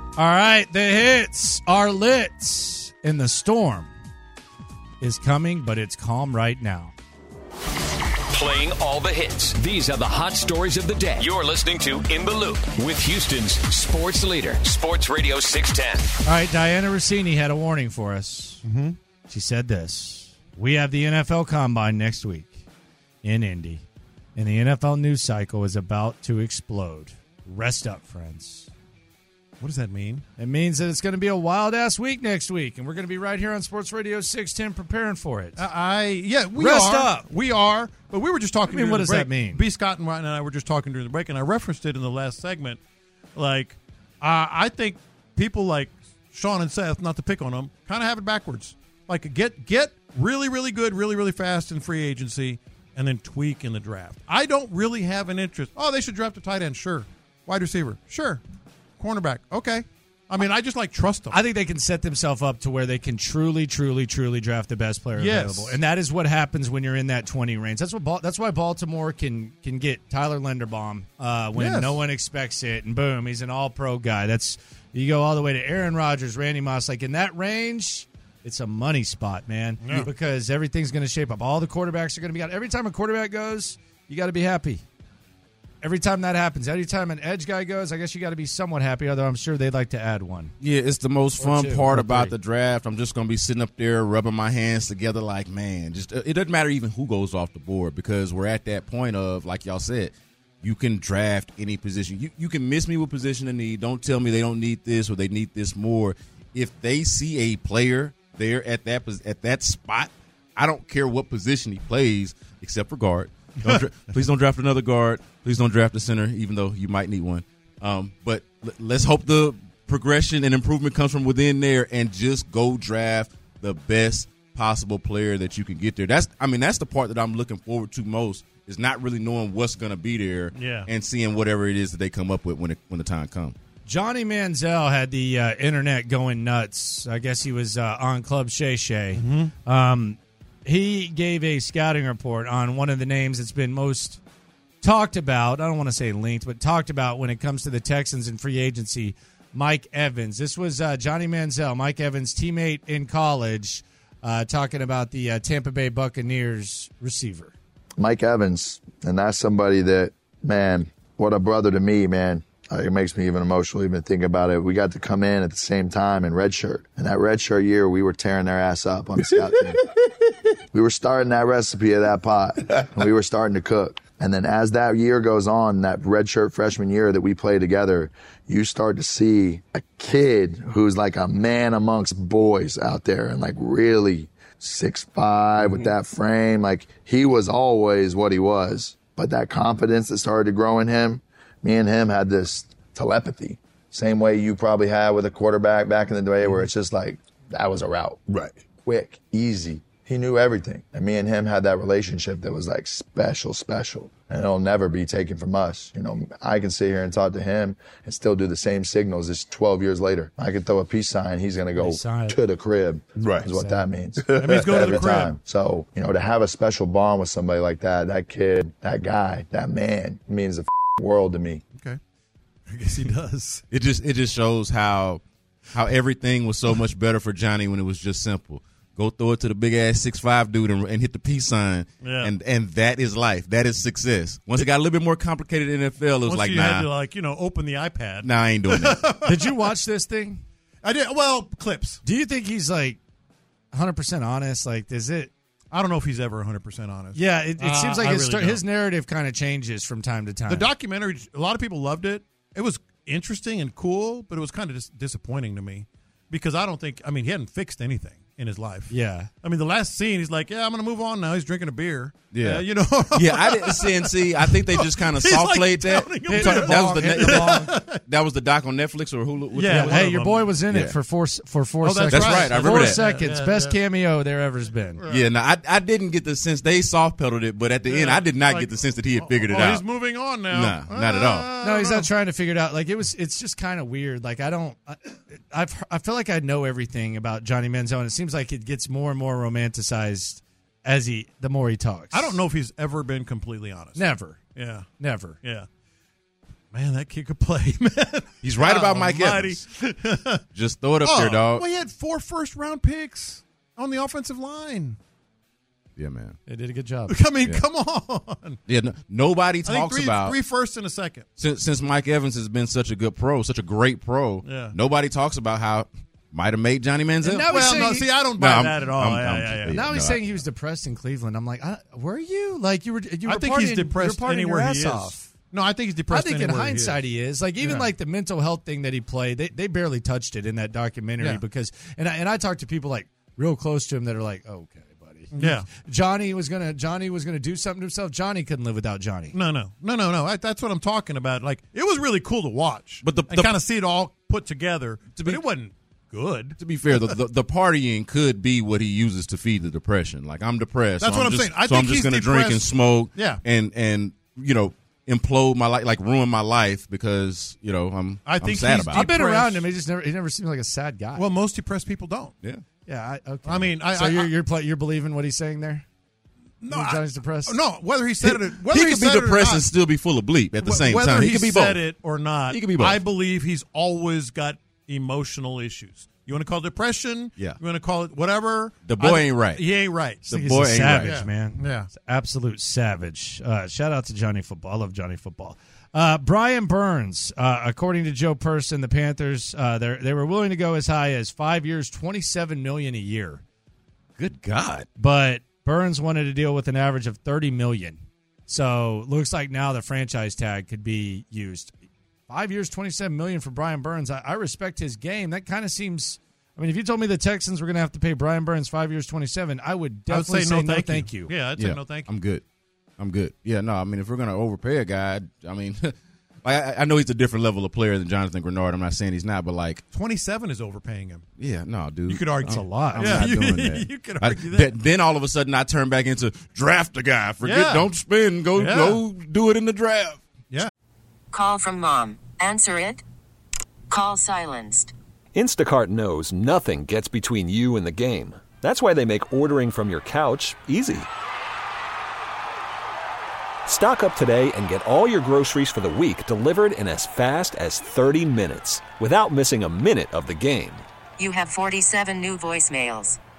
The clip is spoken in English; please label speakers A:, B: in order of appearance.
A: All right, the hits are lit, and the storm is coming, but it's calm right now.
B: Playing all the hits. These are the hot stories of the day. You're listening to In the Loop with Houston's sports leader, Sports Radio 610.
A: All right, Diana Rossini had a warning for us. Mm-hmm. She said this We have the NFL Combine next week in Indy, and the NFL news cycle is about to explode. Rest up, friends.
C: What does that mean?
A: It means that it's going to be a wild ass week next week, and we're going to be right here on Sports Radio 610 preparing for it.
C: Uh, I yeah, we
A: Rest
C: are.
A: up.
C: We are, but we were just talking.
A: I mean,
C: during
A: what
C: the
A: does
C: break.
A: that mean?
C: B. Scott and Ryan and I were just talking during the break, and I referenced it in the last segment. Like, uh, I think people like Sean and Seth, not to pick on them, kind of have it backwards. Like, get get really really good, really really fast in free agency, and then tweak in the draft. I don't really have an interest. Oh, they should draft a tight end, sure. Wide receiver, sure. Cornerback, okay. I mean, I just like trust them.
A: I think they can set themselves up to where they can truly, truly, truly draft the best player
C: Yes.
A: available, and that is what happens when you're in that 20 range. That's what. Bal- That's why Baltimore can can get Tyler Linderbaum uh, when
C: Yes.
A: no one expects it, and boom, he's an All-Pro guy. That's you go all the way to Aaron Rodgers, Randy Moss, like in that range. It's a money spot, man,
C: Yeah.
A: because everything's going to shape up. All the quarterbacks are going to be out. Every time a quarterback goes, you got to be happy. Every time that happens, every time an edge guy goes, I guess you got to be somewhat happy. Although I'm sure they'd like to add one.
D: Yeah, it's the most fun
A: two,
D: part
A: or
D: about
A: three.
D: the draft. I'm just gonna be sitting up there rubbing my hands together, like man, just uh, it doesn't matter even who goes off the board because we're at that point of like y'all said, you can draft any position. You you can miss me with position of need. Don't tell me they don't need this or they need this more. If they see a player there at that pos- at that spot, I don't care what position he plays except for guard. Don't dra- please don't draft another guard. Please don't draft a center, even though you might need one. Um, but l- let's hope the progression and improvement comes from within there, and just go draft the best possible player that you can get there. That's I mean that's the part that I'm looking forward to most is not really knowing what's going to be there,
C: Yeah.
D: and seeing whatever it is that they come up with when it, when the time comes.
A: Johnny Manziel had the uh, internet going nuts. I guess he was uh, on Club Shay Shay. Um, he gave a scouting report on one of the names that's been most talked about. I don't want to say linked, but talked about when it comes to the Texans and free agency. Mike Evans. This was uh, Johnny Manziel, Mike Evans' teammate in college, uh, talking about the uh, Tampa Bay Buccaneers receiver.
E: Mike Evans, and that's somebody that, man, what a brother to me, man. Uh, It makes me even emotional even thinking about it. We got to come in at the same time in red shirt, and that red shirt year, we were tearing their ass up on the scout team. we were starting that recipe of that pot, and we were starting to cook. And then as that year goes on, that red shirt freshman year that we play together, you start to see a kid who's like a man amongst boys out there, and like really six five with that frame. Like he was always what he was. But that confidence that started to grow in him, me and him had this telepathy. Same way you probably had with a quarterback back in the day where it's just like, that was a route. Right. Quick, easy. He knew everything. And me and him had that relationship that was like special, special. And it'll never be taken from us. You know, I can sit here and talk to him and still do the same signals as 12 years later. I could throw a peace sign. He's going to go
A: sign.
E: to the crib. Right. Is what that means.
C: That means go to the
E: Every
C: crib.
E: time. So, you know, to have a special bond with somebody like that, that kid, that guy, that man means the f- world to me.
C: Okay. I guess he does.
D: It just it just shows how how everything was so much better for Johnny when it was just simple. Go throw it to the big ass six five dude and, and hit the peace sign,
C: Yeah.
D: and and that is life. That is success. Once it got a little bit more complicated in the NFL, it was
C: Once
D: like
C: you had to
D: nah,
C: like you know open the iPad.
D: nah, I ain't doing that.
A: Did you watch this thing?
C: I did well clips.
A: Do you think he's like 100% honest? Like, is it?
C: I don't know if he's ever 100 percent honest.
A: Yeah, it, it
C: Uh,
A: seems like
C: I
A: his,
C: really
A: sto-
C: don't.
A: his narrative kind of changes from time to time.
C: The documentary, a lot of people loved it. It was interesting and cool, but it was kind of dis- disappointing to me because I don't think, I mean, he hadn't fixed anything in his life.
A: yeah.
C: I mean, the last scene, he's like, yeah, I'm going to move on now. He's drinking a beer.
D: Yeah.
C: Uh, you know?
D: yeah, I didn't see and see. I think they just kind of
C: He's
D: soft
C: like
D: played that.
C: pounding him
D: You talking-
C: with
D: that
C: the
D: was the,
A: bong,
D: ne-
A: hit the
D: that was the doc on Netflix or Hulu. Which
C: Yeah,
D: one?
C: one
A: Hey,
C: of
A: your
C: them.
A: boy was in
D: Yeah.
A: it for four s- for four
C: Oh, that's
D: That's
A: seconds.
D: right. I remember
A: four
D: that.
A: seconds,
C: Yeah,
A: best
C: yeah.
A: cameo there ever's been.
D: Yeah, no, I, I didn't get the sense they soft pedaled it, but at the end, I did not
C: Like,
D: get the sense that he had
C: oh,
D: figured it
C: oh,
D: out.
C: He's moving on now.
D: Nah, not at all.
C: Uh,
A: No, he's not trying to figure it out. Like it was, it's just kind of weird. Like I don't, I, I've, I feel like I know everything about Johnny Manziel, and it seems like it gets more and more romanticized as he, the more he talks.
C: I don't know if he's ever been completely honest.
A: Never,
C: Yeah.
A: never.
C: Yeah. Man, that kid could play, man.
D: He's right about Mike
C: Almighty.
D: Evans. Just throw it up there,
C: Oh,
D: dog.
C: Well, he had four first round picks on the offensive line.
D: Yeah, man.
A: They did a good job.
C: I mean, come on.
D: Yeah, no, nobody
C: I think
D: talks
C: three,
D: about
C: three first and a second.
D: since since Mike Evans has been such a good pro, such a great pro.
C: Yeah.
D: Nobody talks about how might have made Johnny Manziel.
A: And now he's
C: Well,
A: saying
C: no,
A: he-
C: see, I don't buy
D: I'm-
C: that at all.
D: I'm-
C: yeah,
D: I'm-
C: yeah, yeah.
A: Now he's
D: no,
A: saying he was depressed in Cleveland. I'm like, I, were you? Like you were? You were
C: I think he's
A: partying- you were
C: depressed
A: partying
C: anywhere
A: your
C: he
A: ass
C: is.
A: off.
C: No, I think he's
A: I
C: depressed.
A: think in
C: anywhere he
A: hindsight he is. Like even
C: Yeah.
A: like the mental health thing that he played, they, they barely touched it in that documentary
C: Yeah.
A: because and I, and I talked to people like real close to him that are like, okay, buddy,
C: Yeah.
A: Johnny was gonna Johnny was gonna do something to himself. Johnny couldn't live without Johnny.
C: No, no, no, no, no. I, that's what I'm talking about. Like it was really cool to watch,
D: But the-
C: and
D: the-
C: kind of see it all put together.
D: To
C: but
D: be-
C: it wasn't good.
D: To be fair, the, the the partying could be what he uses to feed the depression. Like I'm depressed.
C: That's
D: so
C: what I'm
D: just-
C: saying. I
D: so I'm
C: think
D: just
C: he's
D: gonna drink and
C: depressed.
D: smoke.
C: Yeah.
D: and and you know implode my life, like ruin my life because you know I'm
C: I
D: I'm
C: think
D: sad
C: he's
D: about.
A: I've
D: it.
A: been
C: Depressed.
A: around him. He just never he never seems like a sad guy.
C: Well, most depressed people don't.
D: Yeah,
A: yeah, I, okay.
C: I mean, I-
A: so
C: I-
A: you're
C: I-
A: you're, pl- you're believing what he's saying there?
C: No,
A: When
C: I-
A: Johnny's depressed?
C: No, whether he said it, or- whether
D: he
C: he
D: could
C: said
D: be depressed
C: it or
D: and
C: not,
D: still be full of bleep at the
C: wh-
D: same
C: whether
D: time.
C: he,
D: could be
C: said
D: both.
C: it or not,
D: He could be both.
C: I believe he's always got emotional issues. You want to call it depression?
D: Yeah.
C: You want to call it whatever?
D: The boy
C: I-
D: ain't right.
C: He ain't right.
D: The
A: He's
D: boy
A: a
D: ain't
A: savage,
D: right.
A: man.
C: Yeah.
A: He's an absolute savage. Uh, shout out to Johnny Football. I love Johnny Football. Uh, Brian Burns, uh, according to Joe Person, the Panthers uh, they they were willing to go as high as five years, twenty seven million a year,
D: Good God.
A: but Burns wanted to deal with an average of thirty million. So looks like now the franchise tag could be used. Five years, twenty seven million for Brian Burns. I, I respect his game. That kind of seems. I mean, if you told me the Texans were going to have to pay Brian Burns five years, twenty seven,
C: I
A: I would
C: would
A: definitely
C: say,
A: say,
C: no, thank,
A: thank you.
C: Yeah, I'd say no, thank you.
D: I'm good. I'm good. Yeah, no, I mean, if we're going to overpay a guy, I mean, I- I, I know he's a different level of player than Jonathan Grenard. I'm not saying he's not, but like,
C: 27 is overpaying him.
D: yeah, no, dude.
C: You could argue-
D: I'm-
C: It's a lot.
D: I'm
C: Yeah.
D: not
C: You-
D: doing that.
C: you could
D: I-
C: argue that.
D: th- then all of a sudden I turn back into draft a guy. Forget,
C: Yeah.
D: don't spend. Go,
C: Yeah.
D: go do it in the draft.
F: Call from mom. Answer it. Call silenced.
G: Instacart knows nothing gets between you and the game. That's why they make ordering from your couch easy. Stock up today and get all your groceries for the week delivered in as fast as 30 minutes without missing a minute of the game.
F: You have 47 new voicemails.